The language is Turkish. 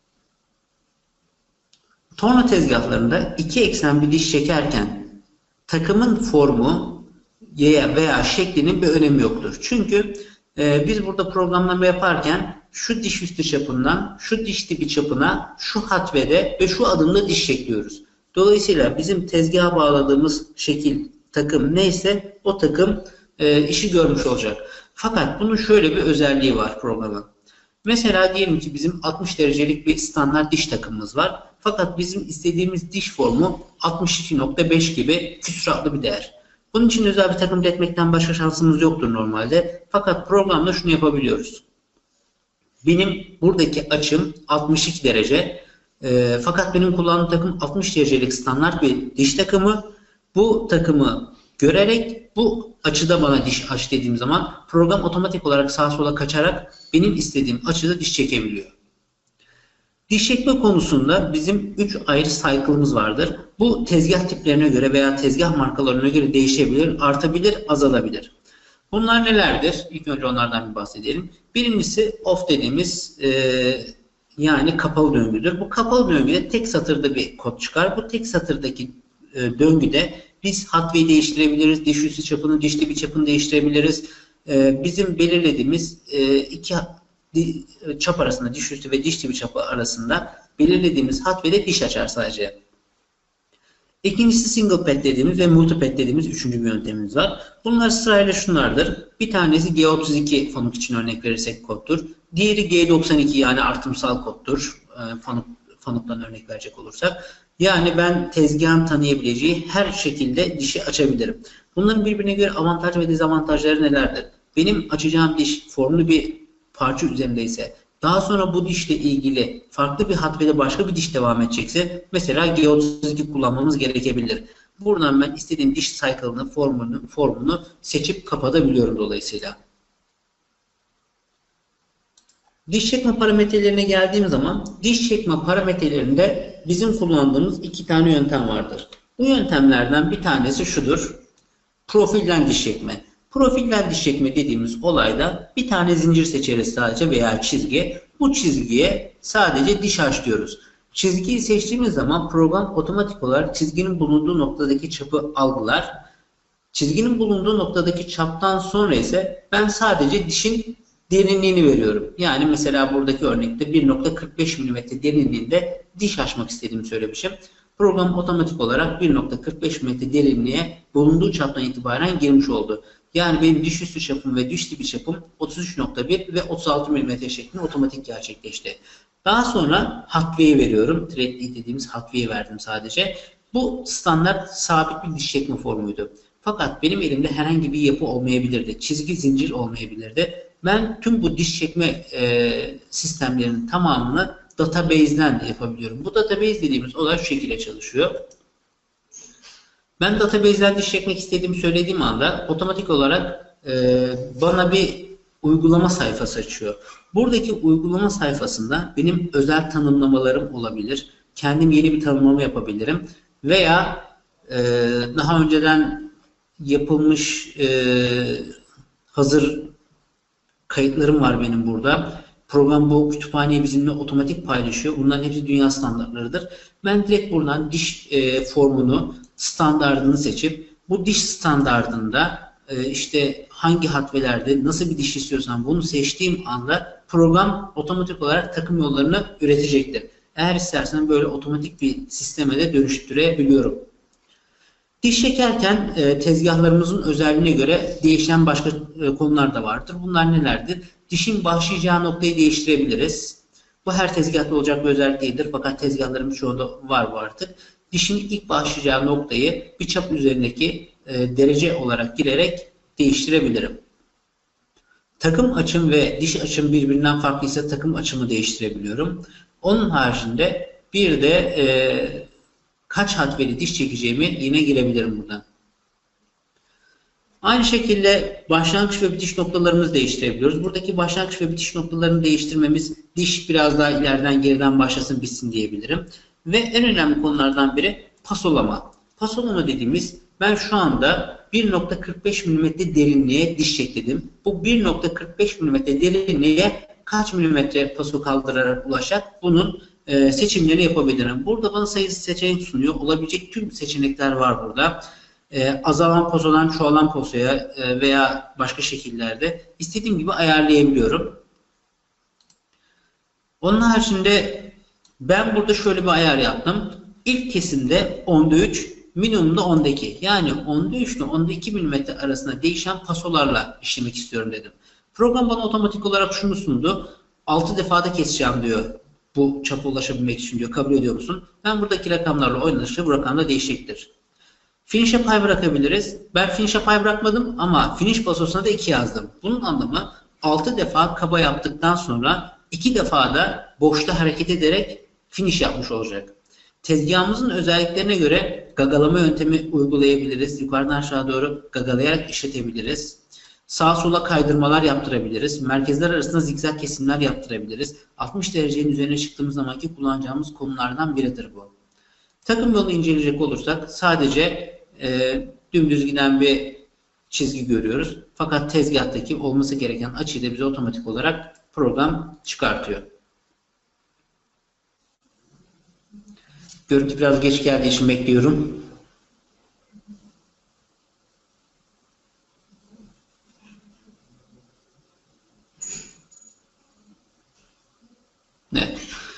Torna tezgahlarında iki eksen bir diş çekerken takımın formu veya şeklinin bir önemi yoktur. Çünkü e, biz burada programlama yaparken şu diş üstü çapından şu diş dibi çapına şu hatvede ve şu adımda diş çekiyoruz. Dolayısıyla bizim tezgaha bağladığımız şekil takım neyse o takım e, işi görmüş olacak. Fakat bunun şöyle bir özelliği var programın. Mesela diyelim ki bizim 60 derecelik bir standart diş takımımız var. Fakat bizim istediğimiz diş formu 62.5 gibi küsuratlı bir değer. Bunun için özel bir takım üretmekten başka şansımız yoktur normalde. Fakat programda şunu yapabiliyoruz. Benim buradaki açım 62 derece. E, fakat benim kullandığım takım 60 derecelik standart bir diş takımı. Bu takımı görerek bu açıda bana diş aç dediğim zaman program otomatik olarak sağa sola kaçarak benim istediğim açıda diş çekebiliyor. Diş çekme konusunda bizim 3 ayrı cycle'ımız vardır. Bu tezgah tiplerine göre veya tezgah markalarına göre değişebilir, artabilir, azalabilir. Bunlar nelerdir? İlk önce onlardan bir bahsedelim. Birincisi off dediğimiz e, yani kapalı döngüdür. Bu kapalı döngüde tek satırda bir kod çıkar. Bu tek satırdaki e, döngüde biz hatveyi değiştirebiliriz. Diş üstü çapını, diş dibi çapını değiştirebiliriz. E, bizim belirlediğimiz e, iki çap arasında, diş üstü ve diş dibi çapı arasında belirlediğimiz hatvede diş açar sadece. İkincisi single pad dediğimiz ve multi pad dediğimiz üçüncü bir yöntemimiz var. Bunlar sırayla şunlardır. Bir tanesi G32 fanuk için örnek verirsek koddur. Diğeri G92 yani artımsal koddur. E, fanuk, fanuktan örnek verecek olursak. Yani ben tezgahın tanıyabileceği her şekilde dişi açabilirim. Bunların birbirine göre avantaj ve dezavantajları nelerdir? Benim açacağım diş formlu bir parça üzerindeyse daha sonra bu dişle ilgili farklı bir hat ve de başka bir diş devam edecekse mesela G32 kullanmamız gerekebilir. Buradan ben istediğim diş cycle'ını, formunu, formunu seçip kapatabiliyorum dolayısıyla. Diş çekme parametrelerine geldiğim zaman diş çekme parametrelerinde bizim kullandığımız iki tane yöntem vardır. Bu yöntemlerden bir tanesi şudur. Profilden diş çekme. Profilden diş çekme dediğimiz olayda bir tane zincir seçeriz sadece veya çizgi. Bu çizgiye sadece diş aç diyoruz. Çizgiyi seçtiğimiz zaman program otomatik olarak çizginin bulunduğu noktadaki çapı algılar. Çizginin bulunduğu noktadaki çaptan sonra ise ben sadece dişin derinliğini veriyorum. Yani mesela buradaki örnekte 1.45 mm derinliğinde diş açmak istediğimi söylemişim. Program otomatik olarak 1.45 mm derinliğe bulunduğu çaptan itibaren girmiş oldu. Yani benim diş üstü çapım ve diş dibi çapım 33.1 ve 36 mm şeklinde otomatik gerçekleşti. Daha sonra hatveyi veriyorum. Threadly dediğimiz hatveyi verdim sadece. Bu standart sabit bir diş çekme formuydu. Fakat benim elimde herhangi bir yapı olmayabilirdi. Çizgi zincir olmayabilirdi. ben tüm bu diş çekme e, sistemlerinin tamamını database'den yapabiliyorum. Bu database dediğimiz olay şu şekilde çalışıyor. Ben database'den diş çekmek istediğimi söylediğim anda otomatik olarak e, bana bir uygulama sayfası açıyor. Buradaki uygulama sayfasında benim özel tanımlamalarım olabilir. Kendim yeni bir tanımlama yapabilirim. Veya e, daha önceden yapılmış e, hazır kayıtlarım var benim burada. Program bu kütüphaneyi bizimle otomatik paylaşıyor. Bunların hepsi dünya standartlarıdır. Ben direkt buradan diş e, formunu, standartını seçip bu diş standartında e, işte hangi hatvelerde nasıl bir diş istiyorsam bunu seçtiğim anda program otomatik olarak takım yollarını üretecektir. Eğer istersen böyle otomatik bir sisteme de dönüştürebiliyorum. Diş çekerken e, tezgahlarımızın özelliğine göre değişen başka e, konular da vardır. Bunlar nelerdir? Dişin başlayacağı noktayı değiştirebiliriz. Bu her tezgahta olacak bir özellik değildir. Fakat tezgahlarımız çoğunda var bu artık. Dişin ilk başlayacağı noktayı bir çap üzerindeki e, derece olarak girerek değiştirebilirim. Takım açım ve diş açım birbirinden farklıysa takım açımı değiştirebiliyorum. Onun haricinde bir de e, kaç hatveli diş çekeceğimi yine girebilirim buradan. Aynı şekilde başlangıç ve bitiş noktalarımızı değiştirebiliyoruz. Buradaki başlangıç ve bitiş noktalarını değiştirmemiz diş biraz daha ileriden geriden başlasın bitsin diyebilirim. Ve en önemli konulardan biri pasolama. Pasolama dediğimiz ben şu anda 1.45 mm derinliğe diş çekledim. Bu 1.45 mm derinliğe kaç milimetre paso kaldırarak ulaşacak bunun e, yapabilirim. Burada bana sayısız seçenek sunuyor. Olabilecek tüm seçenekler var burada. E, azalan pozodan çoğalan pozoya e, veya başka şekillerde istediğim gibi ayarlayabiliyorum. Onun haricinde ben burada şöyle bir ayar yaptım. İlk kesimde 10'da 3, minimumda 10'da 2. Yani 10'da 3 ile 10'da 2 mm arasında değişen pasolarla işlemek istiyorum dedim. Program bana otomatik olarak şunu sundu. 6 defada keseceğim diyor. Bu çapa ulaşabilmek için diyor. Kabul ediyor musun? Ben buradaki rakamlarla oynanırsa bu rakam da değişecektir. Finish'e pay bırakabiliriz. Ben finish'e pay bırakmadım ama finish pasosuna da 2 yazdım. Bunun anlamı 6 defa kaba yaptıktan sonra 2 defa da boşta hareket ederek finish yapmış olacak. Tezgahımızın özelliklerine göre gagalama yöntemi uygulayabiliriz. Yukarıdan aşağı doğru gagalayarak işletebiliriz. Sağa sola kaydırmalar yaptırabiliriz. Merkezler arasında zikzak kesimler yaptırabiliriz. 60 derecenin üzerine çıktığımız zamanki kullanacağımız konulardan biridir bu. Takım yolu inceleyecek olursak sadece e, dümdüz giden bir çizgi görüyoruz. Fakat tezgahtaki olması gereken açıyı da bize otomatik olarak program çıkartıyor. Görüntü biraz geç geldiği için bekliyorum. Evet.